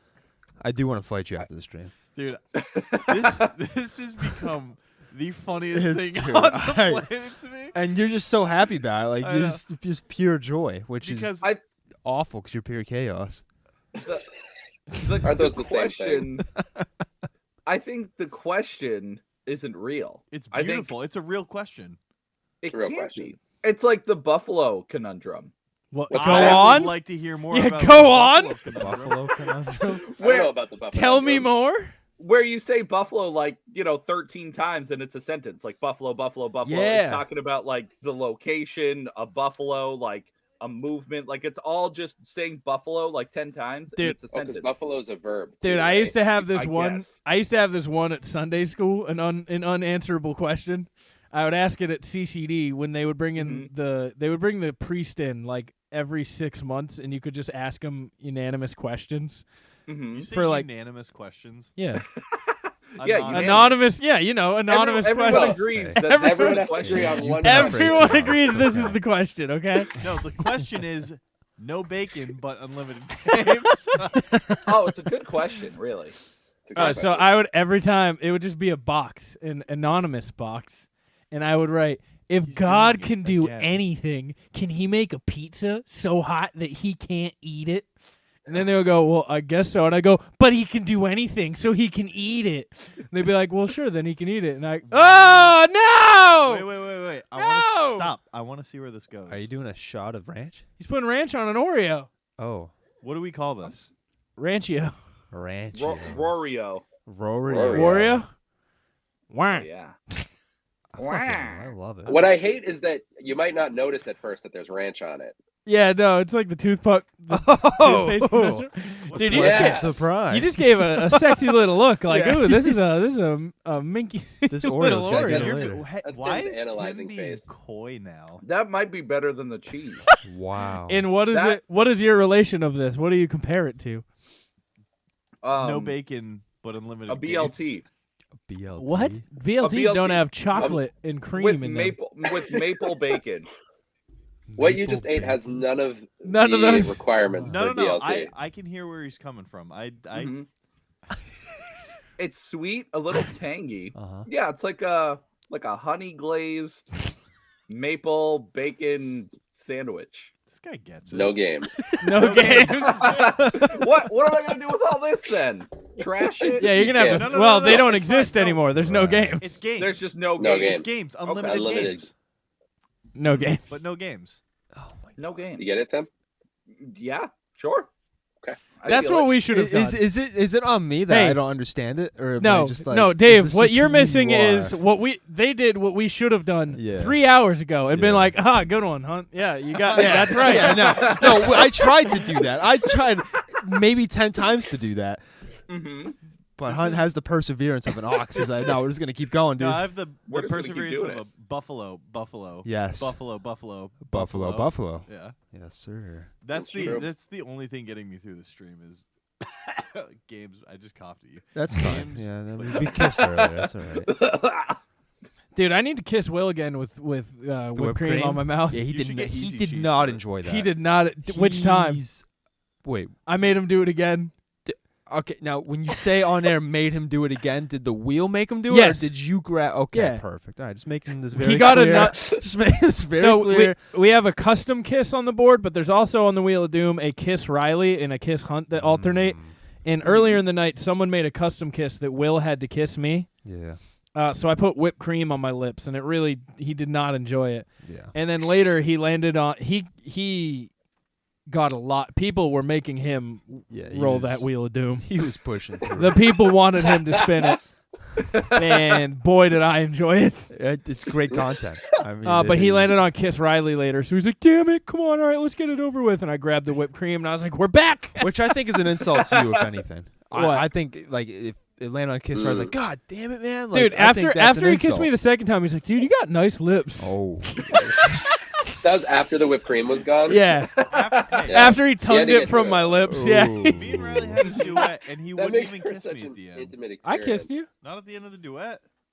I do want to fight you after the stream. Dude, this this has become the funniest It's thing true. on the I- planet to me. And you're just so happy about it, I like you're know. just just pure joy, which Because is awful because you're pure chaos. The, Aren't those the same question, thing? I think the question isn't real. it's I think- beautiful. It's a real question. It a real can't question. be. It's like the buffalo conundrum. Well, What's go I would on. like to hear more Yeah, about go the Buffalo on. The conundrum. buffalo conundrum. I don't know about the Buffalo. oh, Tell me Bill. more. where you say buffalo like you know 13 times and it's a sentence like buffalo buffalo buffalo Yeah. it's talking about like the location a buffalo like a movement like it's all just saying buffalo like 10 times Dude. and it's a Oh, 'cause sentence Buffalo's a verb. Dude, I used to have this I one. guess. I used to have this one at Sunday school, an un, an unanswerable question. I would ask it at CCD when they would bring in Mm-hmm. the they would bring the priest in like every six months, and you could just ask him unanimous questions. Mhm. You say For, like- unanimous questions. Yeah, Yeah, Anonymous. anonymous. Yeah, you know, anonymous Every- everyone questions. agrees Okay. that this is Everyone a has to question. agree on You one. verb. can't phrase Everyone it. agrees this is Okay. the question. Okay. No, the question is no bacon but unlimited games. oh it's a good question really It's a good Uh, so question. I would every time it would just be a box, an anonymous box, and I would write, "If He's God doing it can do again." anything, can He make a pizza so hot that He can't eat it?" And then they would go, "Well, I guess so." And I go, "But He can do anything, so He can eat it." And they'd be like, "Well, sure, then He can eat it." And I, oh wait, no, wait, wait, wait. I No! want to stop. I want to see where this goes. Are you doing a shot of ranch? he's putting ranch on an Oreo, Oh, What do we call this? Ranchio, ranch. Ro- Rorio Rorio. Oh. Oreo. Oreo, wow. yeah I, fucking- I love it. What I hate is that you might not notice at first that there's ranch on it. Yeah, no, it's like the tooth puck. The Oh. toothpaste measure. Dude, you What just a Yeah. surprise. You just gave a, a sexy little look, like, Yeah. ooh, this is a this is a, a minky. This little Oreo's gotta Oreo. get Here's- later. wh- That's Why Tim's is Tim analyzing being face. coy now? that might be better than the cheese wow. And what is That- it? What is your relation of this? What do you compare it to? um, no bacon but unlimited. a blt BLT. What BLTs don't BLT. have chocolate and cream with in them. maple with maple bacon What you just Maple ate has none of None the of those. requirements. No, no, for no. BLT. I, I can hear where he's coming from. I, I Mhm. it's sweet, a little tangy. Uh-huh. Yeah, it's like a like a honey glazed maple bacon sandwich. this guy gets it. No games. No games. what what am I gonna do with all this then? Trash it? yeah, you're gonna have to. No, no, no, well, no, they no, don't it's fine, exist no. anymore. There's no Right. games. It's games. There's just no, No game. game. it's games. Unlimited Unlimited. games, no games. but no games. No game. You get it, Tim? Yeah, sure. Okay. I That's feel what it. we should have done. Is, is it is it on me that Hey. I don't understand it or am I no, just like, no, is Dave. this What just you're who you missing are? is what we they did. What we should have done Yeah. three hours ago and been Yeah. like, ah, good one, huh? Yeah, you got. Yeah. That's right. Yeah, no, no. w- I tried to do that. I tried maybe ten times to do that, Mhm. but Hunt has the perseverance of an ox. He's like, no, we're just gonna keep going, dude. No, I have the, We're the just gonna keep perseverance of doing a buffalo, buffalo. yes, Buffalo, buffalo, buffalo, buffalo. Yeah, Yes, sir. that's the true. that's the only thing getting me through the stream is games. I just coughed at you. That's fine. James. Yeah, that- we, we kissed earlier. That's all right. Dude, I need to kiss Will again with with uh, whipped, cream, on my mouth. Yeah, he You did. should Not, get he easy did cheese not for it. enjoy that. He did not. d- Which time? He's- Wait. I made him do it again. Okay. Now, when you say on air made him do it again, did the wheel make him do it, Yes. or did you grab? Okay, Yeah. perfect. All right, just making this very. got a clear. nut- Just making this very so clear. we we have a custom kiss on the board, but there's also on the Wheel of Doom a kiss Riley and a kiss Hunt that alternate. Mm. And earlier in the night, someone made a custom kiss that Will had to kiss me. yeah. Uh, so I put whipped cream on my lips, and it really he did not enjoy it. Yeah. And then later he landed on he he got a lot. People were making him Yeah. he roll was- that Wheel of Doom. He was pushing. through. The people wanted him to spin it. And boy, did I enjoy it. It- it's great content. I mean, Uh, it but he is- landed on Kiss Riley later, so he's like, "Damn it, come on, all right, let's get it over with." And I grabbed the whipped cream, and I was like, "We're back." which I think is an insult to you, if anything. What? I, I think like if it landed on kiss, I was like, Mm. God damn it, man! Like, Dude, I think after that's an Oh. after he kissed insult. me the second time, he's like, "Dude, you got nice lips." Oh. That was after the whipped cream was gone. Yeah. After, hey, Yeah. After he tongued to it get from through my it. lips. Yeah. Me and Riley had a duet, and he That wouldn't makes even for kiss such me at an the end. intimate experience. I kissed you. Not at the end of the duet.